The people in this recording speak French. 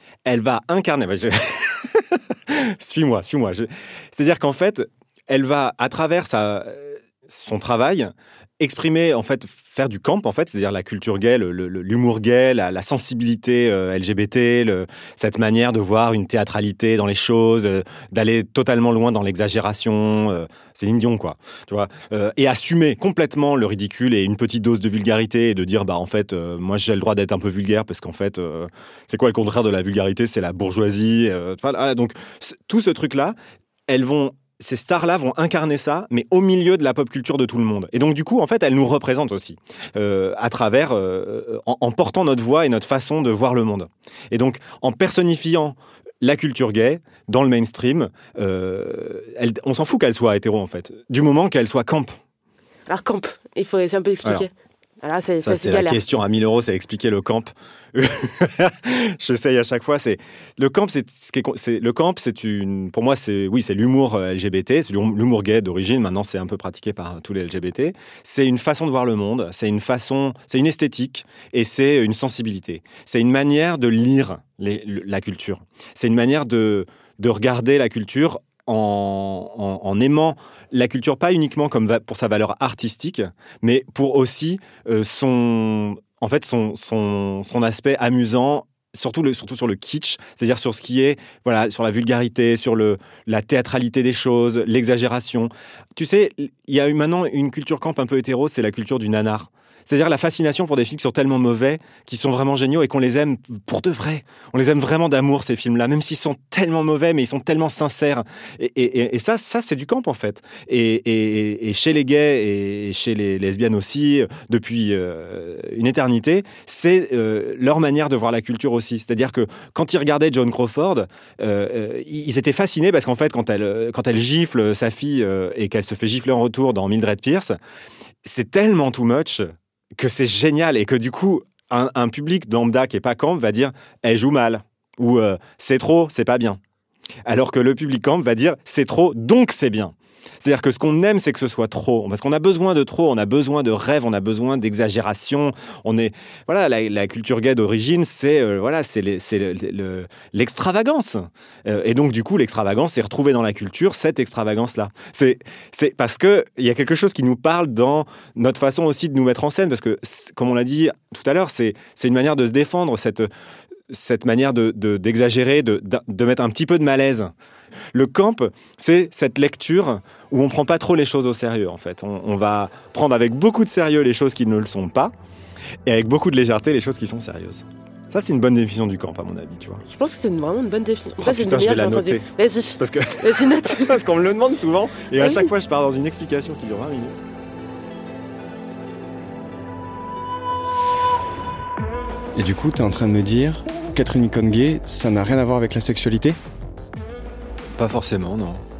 Elle va incarner. suis-moi, suis-moi. C'est-à-dire qu'en fait, elle va, à travers son travail exprimer en fait faire du camp en fait c'est-à-dire la culture gay l'humour gay la, sensibilité euh, LGBT cette manière de voir une théâtralité dans les choses euh, d'aller totalement loin dans l'exagération euh, c'est Dion quoi tu vois et assumer complètement le ridicule et une petite dose de vulgarité et de dire bah en fait moi j'ai le droit d'être un peu vulgaire parce qu'en fait c'est quoi le contraire de la vulgarité? C'est la bourgeoisie donc tout ce truc là elles vont ces stars-là vont incarner ça, mais au milieu de la pop culture de tout le monde. Et donc, du coup, en fait, elles nous représentent aussi, euh, à travers, euh, en, en portant notre voix et notre façon de voir le monde. Et donc, en personnifiant la culture gay dans le mainstream, euh, elle- on s'en fout qu'elle soit hétéro, en fait, du moment qu'elle soit camp. Alors, camp, il faut essayer un peu expliquer. Ça, c'est la question à 1000 euros, c'est expliquer le camp. J'essaye à chaque fois. C'est le camp, c'est ce qui est- c'est le camp, c'est une. Pour moi, c'est oui, c'est l'humour euh, LGBT, c'est l'hum- l'humour gay d'origine. Maintenant, c'est un peu pratiqué par tous les LGBT. C'est une façon de voir le monde. C'est une façon, c'est une esthétique et c'est une sensibilité. C'est une manière de lire les- la culture. C'est une manière de de regarder la culture en, en- aimant la culture pas uniquement comme pour sa valeur artistique, mais pour aussi euh, son, en fait, son, son, son aspect amusant. Surtout, surtout sur le kitsch, c'est-à-dire sur ce qui est, voilà, sur la vulgarité, sur le, la théâtralité des choses, l'exagération. Tu sais, il y a eu maintenant une culture camp un peu hétéro, c'est la culture du nanar. C'est-à-dire la fascination pour des films qui sont tellement mauvais, qui sont vraiment géniaux et qu'on les aime pour de vrai. On les aime vraiment d'amour, ces films-là, même s'ils sont tellement mauvais, mais ils sont tellement sincères. Et, ça, ça c'est du camp, en fait. Et, chez les gays et chez les lesbiennes aussi, depuis euh, une éternité, c'est euh, leur manière de voir la culture aussi. C'est-à-dire que quand ils regardaient John Crawford, euh, euh, ils étaient fascinés parce qu'en fait, quand elle, euh, quand elle gifle sa fille et qu'elle se fait gifler en retour dans Mildred Pierce, c'est tellement too much que c'est génial et que du coup, un, public lambda qui est pas camp va dire elle joue mal ou c'est trop, c'est pas bien. Alors que le public camp va dire c'est trop, donc c'est bien. C'est-à-dire que ce qu'on aime, c'est que ce soit trop. Parce qu'on a besoin de trop, on a besoin de rêve, on a besoin d'exagération. On est, voilà, la, culture gay d'origine, c'est euh, voilà, c'est c'est le- l'extravagance. Euh, et donc, du coup, l'extravagance, c'est retrouver dans la culture cette extravagance-là. C'est, parce que il y a quelque chose qui nous parle dans notre façon aussi de nous mettre en scène. Parce que, comme on l'a dit tout à l'heure, c'est, une manière de se défendre, cette, cette manière de, de- d'exagérer, de, de, de mettre un petit peu de malaise. Le camp, c'est cette lecture où on prend pas trop les choses au sérieux, en fait. On, on va prendre avec beaucoup de sérieux les choses qui ne le sont pas, et avec beaucoup de légèreté les choses qui sont sérieuses. Ça, c'est une bonne définition du camp, à mon avis, tu vois. Je pense que c'est une- vraiment une bonne définition. Oh, Ça, putain, je vais la entendues. Vas-y, Parce que vas-y, note. parce qu'on me le demande souvent, et à chaque fois, je pars dans une explication qui dure 20 minutes. Et du coup, t'es en train de me dire qu'être une icône gay, ça n'a rien à voir avec la sexualité? Pas forcément, non.